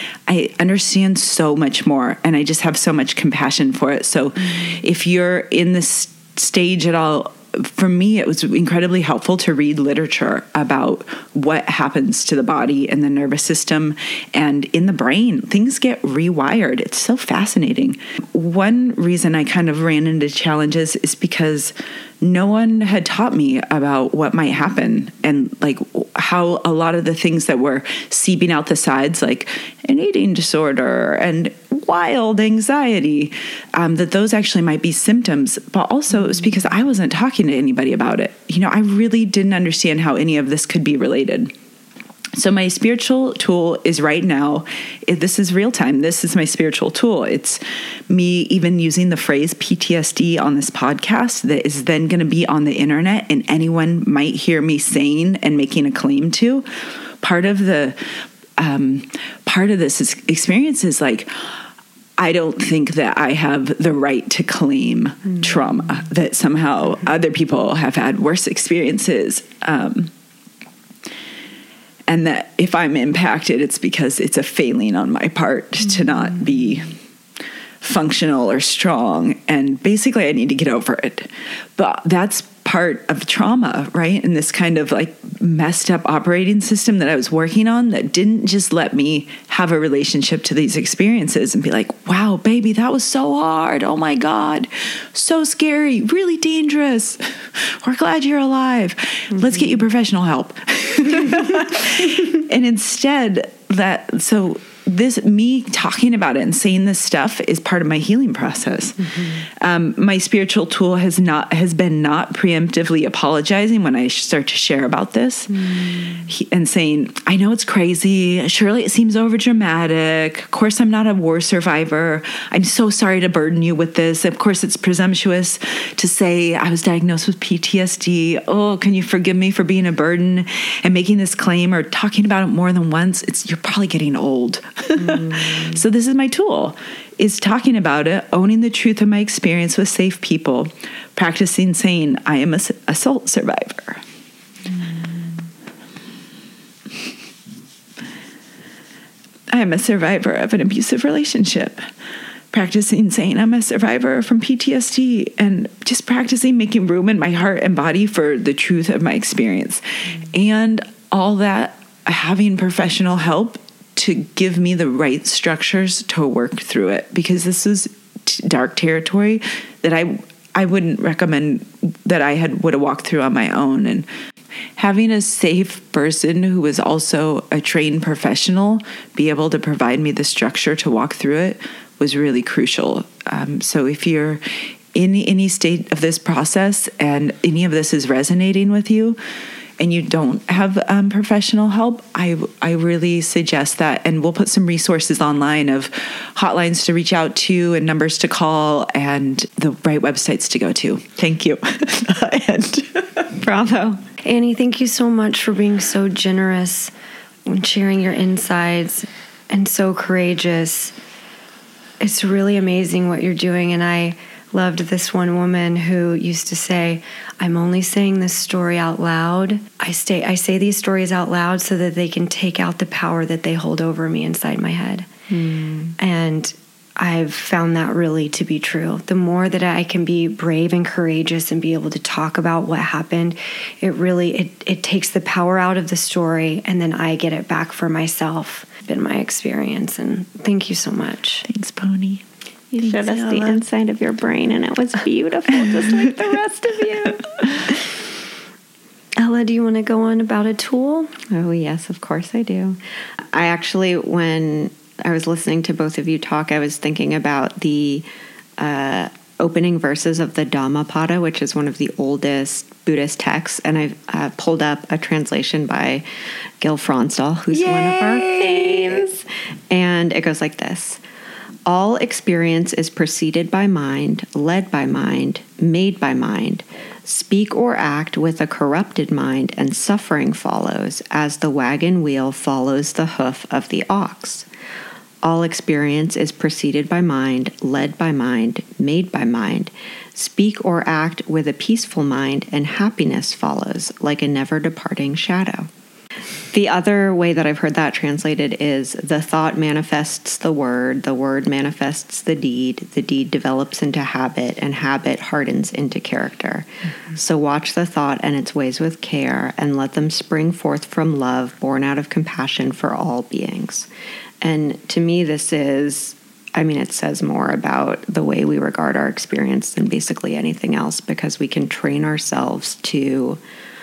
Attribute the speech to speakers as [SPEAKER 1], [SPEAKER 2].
[SPEAKER 1] I understand so much more and I just have so much compassion for it. So, if you're in this stage at all, for me, it was incredibly helpful to read literature about what happens to the body and the nervous system and in the brain. Things get rewired. It's so fascinating. One reason I kind of ran into challenges is because no one had taught me about what might happen and like how a lot of the things that were seeping out the sides, like an eating disorder and wild anxiety, um, that those actually might be symptoms. But also, it was because I wasn't talking to anybody about it. You know, I really didn't understand how any of this could be related. So, my spiritual tool is right now, this is real time. This is my spiritual tool. It's me even using the phrase PTSD on this podcast that is then going to be on the internet and anyone might hear me saying and making a claim to. Part of the, um, part of this is, experience is like, I don't think that I have the right to claim mm-hmm. trauma, that somehow other people have had worse experiences. Um, and that if I'm impacted, it's because it's a failing on my part mm-hmm. to not be functional or strong. And basically, I need to get over it. But that's part of trauma, right? And this kind of like messed up operating system that I was working on that didn't just let me have a relationship to these experiences and be like, wow, baby, that was so hard. Oh my God, so scary, really dangerous. We're glad you're alive. Mm-hmm. Let's get you professional help. and instead, that, so this me talking about it and saying this stuff is part of my healing process. Mm-hmm. Um, my spiritual tool has not has been not preemptively apologizing when I start to share about this mm. he, and saying, "I know it's crazy. Surely it seems over dramatic. Of course, I'm not a war survivor. I'm so sorry to burden you with this. Of course, it's presumptuous to say I was diagnosed with PTSD. Oh, can you forgive me for being a burden and making this claim or talking about it more than once? It's you're probably getting old." So this is my tool is talking about it, owning the truth of my experience with safe people, practicing saying I am a assault survivor. Mm. I am a survivor of an abusive relationship. Practicing saying I'm a survivor from PTSD and just practicing making room in my heart and body for the truth of my experience. And all that having professional help to give me the right structures to work through it because this is dark territory that I I wouldn't recommend that I had would have walked through on my own and having a safe person who was also a trained professional be able to provide me the structure to walk through it was really crucial. Um, so if you're in any state of this process and any of this is resonating with you, and you don't have um, professional help, I I really suggest that, and we'll put some resources online of hotlines to reach out to and numbers to call and the right websites to go to. Thank you. and
[SPEAKER 2] Bravo.
[SPEAKER 3] Annie, thank you so much for being so generous and sharing your insides and so courageous. It's really amazing what you're doing. And I loved this one woman who used to say, I'm only saying this story out loud. I stay I say these stories out loud so that they can take out the power that they hold over me inside my head. Mm. And I've found that really to be true. The more that I can be brave and courageous and be able to talk about what happened, it really it, it takes the power out of the story and then I get it back for myself. Been my experience and thank you so much.
[SPEAKER 1] Thanks, Pony.
[SPEAKER 2] You showed us the inside of your brain and it was beautiful, just like the rest of you.
[SPEAKER 3] Ella, do you want to go on about a tool?
[SPEAKER 2] Oh, yes, of course I do. I actually, when I was listening to both of you talk, I was thinking about the uh, opening verses of the Dhammapada, which is one of the oldest Buddhist texts, and I've uh, pulled up a translation by Gil Fronsdal, who's Yay! one of our faves, and it goes like this. All experience is preceded by mind, led by mind, made by mind. Speak or act with a corrupted mind, and suffering follows, as the wagon wheel follows the hoof of the ox. All experience is preceded by mind, led by mind, made by mind. Speak or act with a peaceful mind, and happiness follows like a never departing shadow. The other way that I've heard that translated is the thought manifests the word, the word manifests the deed, the deed develops into habit, and habit hardens into character. Mm-hmm. So watch the thought and its ways with care, and let them spring forth from love, born out of compassion for all beings. And to me, this is, I mean, it says more about the way we regard our experience than basically anything else because we can train ourselves to